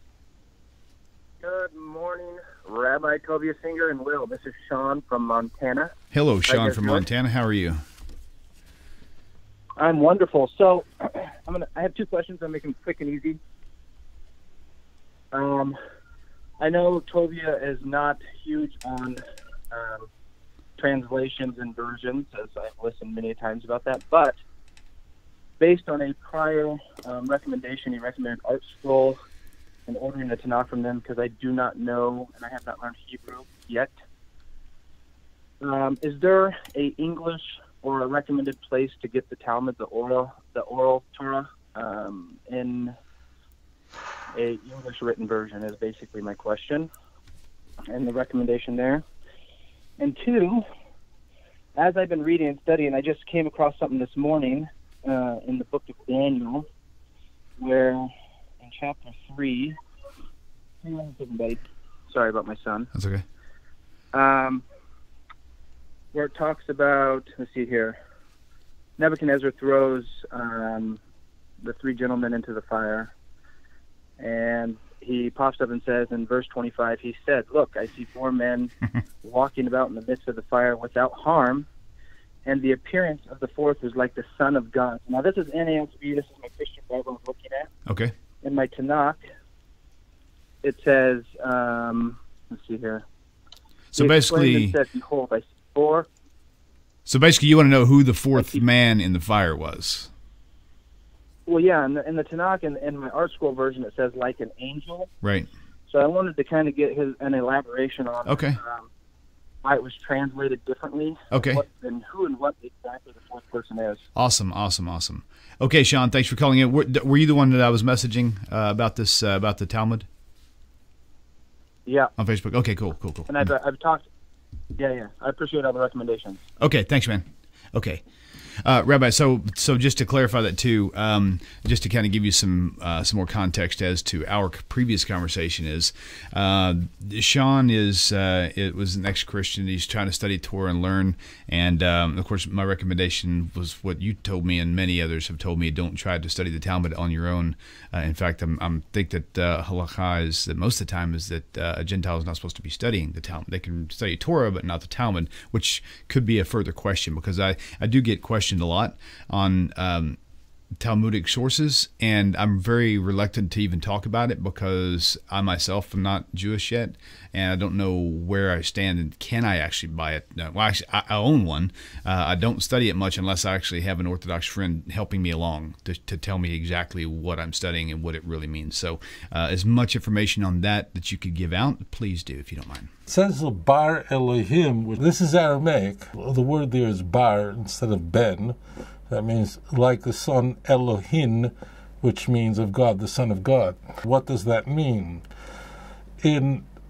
Good morning, Rabbi Tovia Singer and Will. This is Sean from Montana. Hello, Sean from? Montana. How are you? I'm wonderful. So, I'm gonna. I have two questions. I'm making quick and easy. Um, I know Tovia is not huge on um, translations and versions, as I've listened many times about that. But based on a prior um, recommendation, he recommended Art Scroll and ordering the Tanakh from them because I do not know and I have not learned Hebrew yet. Um, is there a English or a recommended place to get the Talmud, the oral, the oral Torah, um, in a English written version? Is basically my question, and the recommendation there. And two, as I've been reading and studying, I just came across something this morning uh, in the book of Daniel, where in chapter three. Hang on a second, buddy. Sorry about my son That's okay. um, where it talks about, let's see here, Nebuchadnezzar throws um, the three gentlemen into the fire, and he pops up and says in verse 25, he said, Look, I see four men walking about in the midst of the fire without harm, and the appearance of the fourth is like the Son of God. Now, this is NASB, this is my Christian Bible I'm looking at Okay. in my Tanakh, it says, um, let's see here. So He basically, and said, "Behold, I see four." so basically, you want to know who the fourth man in the fire was. Well, yeah, in the, in the Tanakh, in, in my Art Scroll version, it says like an angel. Right. So I wanted to kind of get his an elaboration on Okay. um, why it was translated differently. Okay. What, and who and what exactly the fourth person is. Awesome, awesome, awesome. Okay, Sean, thanks for calling in. Were, were you the one that I was messaging uh, about this uh, about the Talmud Yeah, on Facebook? Okay, cool, cool, cool. and I've I've talked. Yeah, yeah. I appreciate all the recommendations. Okay, thanks, man. Okay. Uh, Rabbi, so so just to clarify that too, um, just to kind of give you some uh, some more context as to our previous conversation is, uh, Sean is uh, it was an ex-Christian. He's trying to study Torah and learn, and um, of course, my recommendation was what you told me, and many others have told me: don't try to study the Talmud on your own. Uh, in fact, I'm, I'm think that uh, halacha is that most of the time is that uh, a Gentile is not supposed to be studying the Talmud. They can study Torah, but not the Talmud, which could be a further question because I, I do get questioned a lot on um, Talmudic sources, and I'm very reluctant to even talk about it because I myself am not Jewish yet, and I don't know where I stand and can I actually buy it. No, well, actually, I, I own one. Uh, I don't study it much unless I actually have an Orthodox friend helping me along to, to tell me exactly what I'm studying and what it really means. So, uh, as much information on that that you could give out, please do if you don't mind. It says Bar Elohim. which- This is Aramaic. The word there is bar instead of ben. That means like the son Elohim, which means of God, the son of God. What does that mean? In